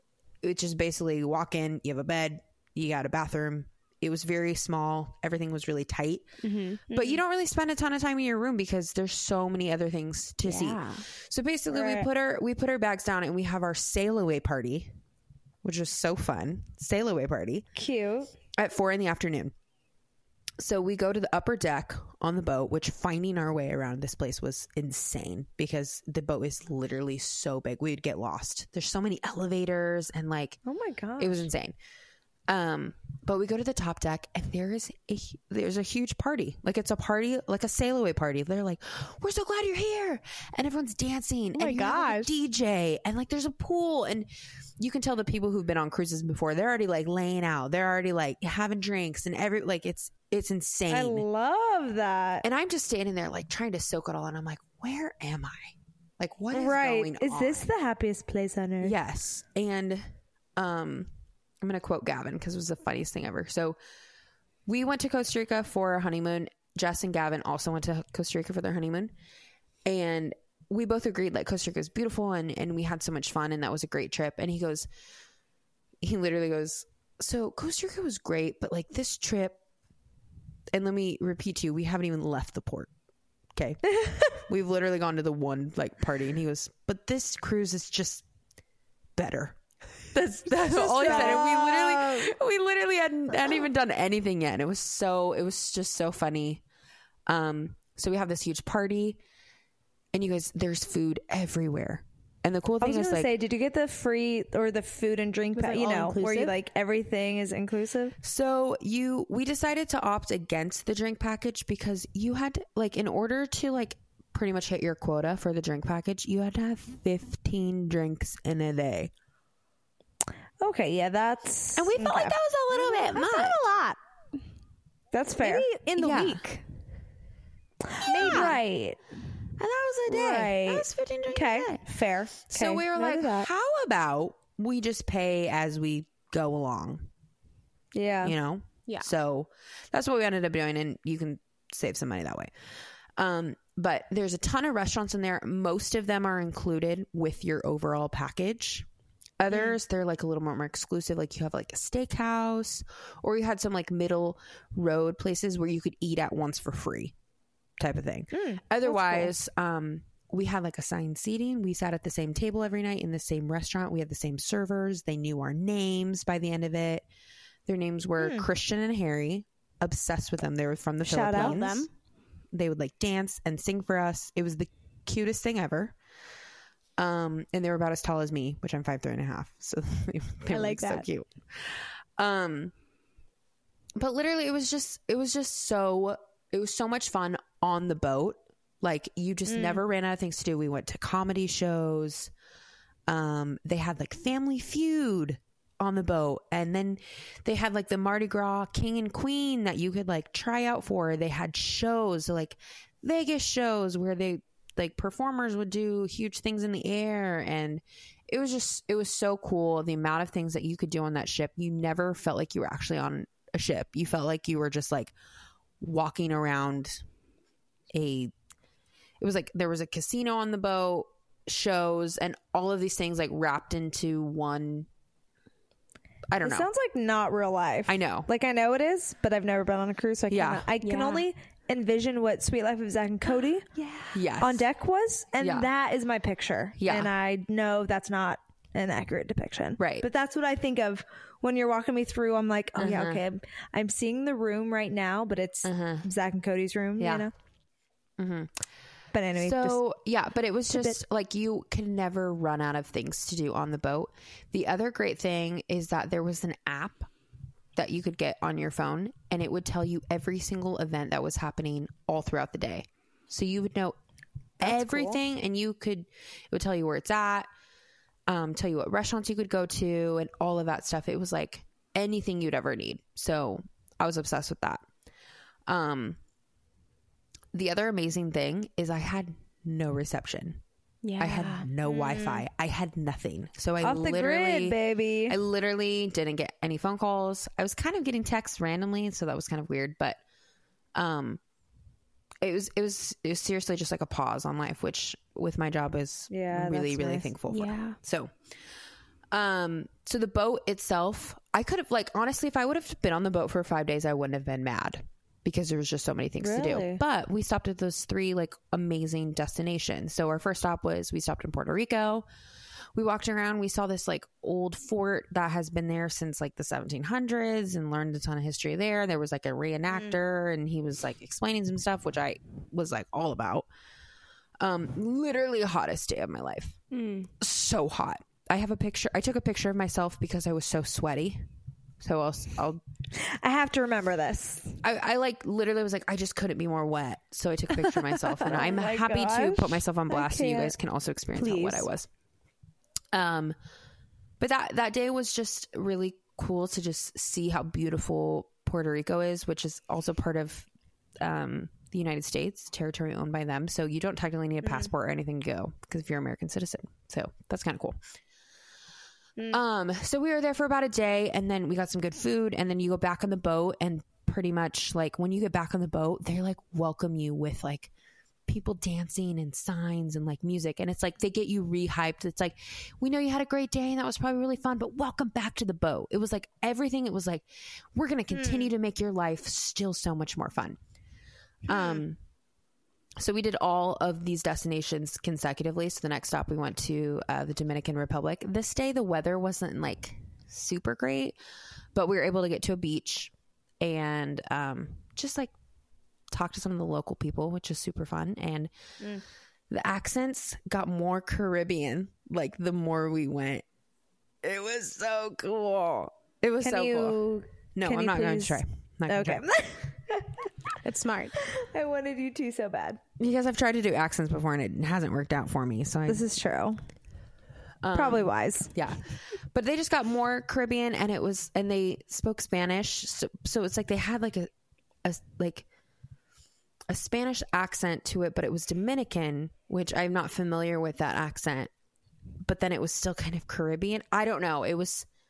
it just basically you walk in, you have a bed, you got a bathroom. It was very small. Everything was really tight. Mm-hmm. But you don't really spend a ton of time in your room because there's so many other things to see. So basically, we put our we put our bags down and we have our sail away party, which was so fun. Sail away party Cute. at four in the afternoon. So we go to the upper deck on the boat, which finding our way around this place was insane because the boat is literally so big. We would get lost. There's so many elevators and like Oh my god. it was insane. Um, but we go to the top deck and there is a there's a huge party. Like it's a party, like a sail away party. They're like, "We're so glad you're here," and everyone's dancing. Oh my and gosh. DJ and like there's a pool and you can tell the people who've been on cruises before. They're already like laying out. They're already like having drinks and every like it's it's insane. I love that. and I'm just standing there like trying to soak it all and I'm like, where am I? Like what is right. going Is on? this the happiest place on earth? Yes. And um I'm going to quote Gavin because it was the funniest thing ever. So we went to Costa Rica for our honeymoon. Jess and Gavin also went to Costa Rica for their honeymoon. And we both agreed like Costa Rica is beautiful and, and we had so much fun and that was a great trip. And he goes, he literally goes, So Costa Rica was great, but like this trip, and let me repeat to you, we haven't even left the port. Okay. We've literally gone to the one like party and he goes, But this cruise is just better. That's that's all he said. And we literally we literally hadn't, hadn't even done anything yet. And it was so it was just so funny. Um so we have this huge party and you guys there's food everywhere. And the cool thing I was is gonna like say, did you get the free or the food and drink? Pa- you know, where you like everything is inclusive. So you we decided to opt against the drink package because you had to, like in order to like pretty much hit your quota for the drink package, you had to have 15 drinks in a day. Okay, yeah, that's And we felt like that was a little bit That's much. not a lot. that's fair. Maybe in the Yeah. week. Maybe right. And that was a day. Right. That was 15 drinks Okay, a day. fair. So we were noted like, how about we just pay as we go along, yeah, you know? Yeah. So that's what we ended up doing and you can save some money that way. Um, but there's a ton of restaurants in there. Most of them are included with your overall package. Mm. Others, they're like a little more, more exclusive. Like you have like a steakhouse, or you had some like middle road places where you could eat at once for free, type of thing. Hmm, Otherwise, um, we had like assigned seating. We sat at the same table every night in the same restaurant. We had the same servers. They knew our names by the end of it. Their names were hmm. Christian and Harry. Obsessed with them. They were from the Shout out Philippines. them. They would like dance and sing for us. It was the cutest thing ever. Um, and they were about as tall as me, which I'm five three and a half. So they, were like so that. cute. Um, but literally, it was just it was just so it was so much fun on the boat. Like you just Mm. never ran out of things to do. We went to comedy shows. Um, they had like Family Feud on the boat, and then they had like the Mardi Gras King and Queen that you could like try out for. They had shows like Vegas shows where they like performers would do huge things in the air and it was just it was so cool the amount of things that you could do on that ship you never felt like you were actually on a ship you felt like you were just like walking around a it was like there was a casino on the boat shows and all of these things like wrapped into one i don't It know sounds like not real life. i know Like I know it is, but I've never been on a cruise. So I Yeah. can't, I can only envision what Suite Life of Zack and Cody yes on deck was, and Yeah. that is my picture. Yeah. and I know that's not an accurate depiction. Right. but that's what I think of when you're walking me through. I'm like, oh yeah, Uh-huh. okay, I'm, I'm seeing the room right now, but it's Zack and Cody's room. Yeah. you know. Mhm. But anyway, just so yeah but it was a just like you can never run out of things to do on the boat the other great thing is that there was an app that you could get on your phone and it would tell you every single event that was happening all throughout the day. So you would know everything and you could it would tell you where it's at um, tell you what restaurants you could go to and all of that stuff. It was like anything you'd ever need. So i was obsessed with that. Um the other amazing thing is I had no reception. Yeah, I had no Wi-Fi. I had nothing. So I off the literally grid, baby. I literally didn't get any phone calls. I was kind of getting texts randomly, so that was kind of weird, but um it was it was it was seriously just like a pause on life, which with my job is Yeah, really really nice. thankful for. Yeah. So um so the boat itself, I could have like honestly if I would have been on the boat for 5 days I wouldn't have been mad because there was just so many things to do. But we stopped at those three like amazing destinations. So our first stop was we stopped in Puerto Rico. We walked around, we saw this like old fort that has been there since like the 1700s and learned a ton of history there. There was like a reenactor and he was like explaining some stuff which I was like all about. Um literally hottest day of my life. So hot. I have a picture. I took a picture of myself because I was so sweaty. So I'll, I'll I have to remember this. I, I like literally was like, I just couldn't be more wet. So I took a picture of myself and I'm Oh my happy to put myself on blast so you guys can also experience how what I was. Um, but that, that day was just really cool to just see how beautiful Puerto Rico is, which is also part of, um, the United States territory owned by them. So you don't technically need a passport or anything to go because if you're an American citizen. So that's kind of cool. Um, so we were there for about a day and then we got some good food and then you go back on the boat and pretty much like when you get back on the boat, they like welcome you with like people dancing and signs and like music and it's like they get you rehyped. It's like we know you had a great day and that was probably really fun, but welcome back to the boat. It was like everything. It was like we're going to continue to make your life still so much more fun. Um so we did all of these destinations consecutively. So the next stop we went to uh, the Dominican Republic. This day the weather wasn't like super great, but we were able to get to a beach and um, just like talk to some of the local people, which is super fun. And the accents got more Caribbean like the more we went. It was so cool. It was Can so you? cool. No, I'm not going to try. Not Okay. try. It's smart. I wanted you to so bad. Because I've tried to do accents before and it hasn't worked out for me. So I This is true. Um, Probably wise. Yeah. But they just got more Caribbean and it was and they spoke Spanish. So, so it's like they had like a, a like a Spanish accent to it, but it was Dominican, which I'm not familiar with that accent. But then it was still kind of Caribbean. I don't know. It was